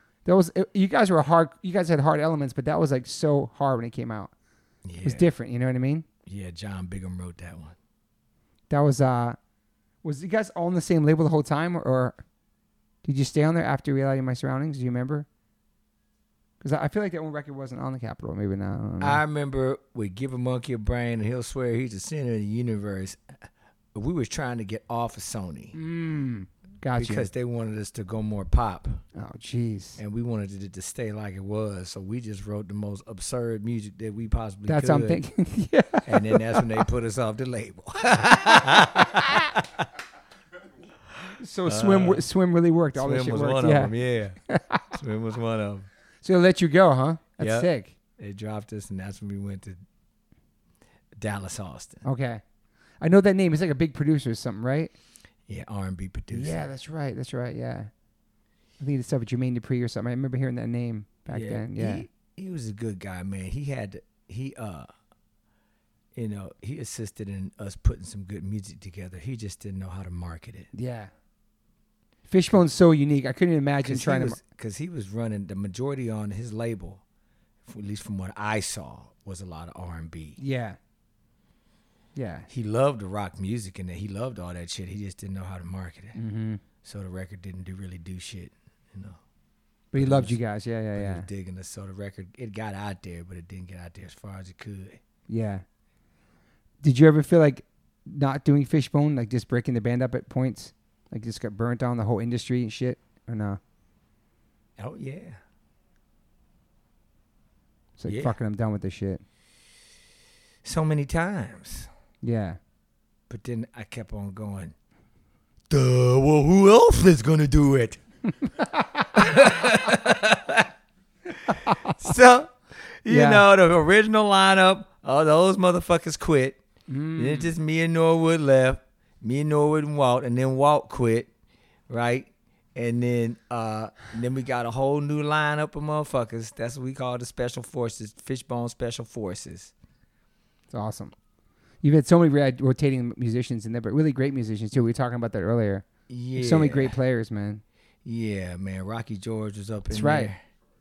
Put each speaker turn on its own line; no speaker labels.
That was it- you guys were hard. You guys had hard elements, but that was like so hard when it came out. It was
yeah.
different. You know what I mean?
yeah. John Bigham wrote that one.
That was uh, was you guys all on the same label the whole time, or did you stay on there after realizing my surroundings? Do you remember? Because I I feel like that one record wasn't on the Capitol. Maybe not. I don't know.
I remember we give a monkey a brain and he'll swear he's the center of the universe. We was trying to get off of Sony
mm, gotcha.
because they wanted us to go more pop.
oh, jeez.
and we wanted it to stay like it was. So we just wrote the most absurd music that we possibly
That's
could.
what I'm thinking. yeah.
And then that's when they put us off the label.
So swim, w- swim really worked. All this
Uh, Swim
shit
was
worked.
one
yeah.
of them. Yeah, Swim was one of them.
So they let you go, huh? That's
Yep.
sick.
They dropped us, and that's when we went to Dallas Austin.
Okay. I know that name. He's like a big producer or something, right?
Yeah, R and B producer.
Yeah, that's right. That's right. Yeah. I think it's stuff with Jermaine Dupree or something. I remember hearing that name back then. Yeah.
He, he was a good guy, man. He had he uh you know, he assisted in us putting some good music together. He just didn't know how to market it.
yeah. Fishbone's so unique. I couldn't imagine
Cause
trying
he
to.
was, because he was running the majority on his label, f- at least from what I saw, was a lot of R and B.
yeah. Yeah.
He loved the rock music and he loved all that shit. He just didn't know how to market it,
Mm-hmm.
so the record didn't do really do shit. You know,
But he
He
loved
was-
you guys. Yeah,
But
yeah,
he
yeah.
was digging us. So the record it got out there, but it didn't get out there as far as it could.
Yeah. Did you ever feel like not doing Fishbone, like just breaking the band up at points, like just got burnt down the whole industry and shit, or no?
Oh yeah,
It's like
Yeah.
fucking, I'm done with this shit.
so many times.
Yeah.
But then I kept on going. Duh. Well, who else is gonna do it? so, you
Yeah.
know, the original lineup. All those motherfuckers quit. Then
Mm.
it's just me and Norwood left. Me and Norwood and Walt, and then Walt quit, right? And then uh then we got a whole new lineup of motherfuckers. That's what we call the special forces, fishbone special forces.
It's awesome. You've had so many rad- rotating musicians in there, but really great musicians too. We were talking about that earlier.
Yeah.
So many great players, man.
Yeah, man. Rocky George was up in
That's right.
there.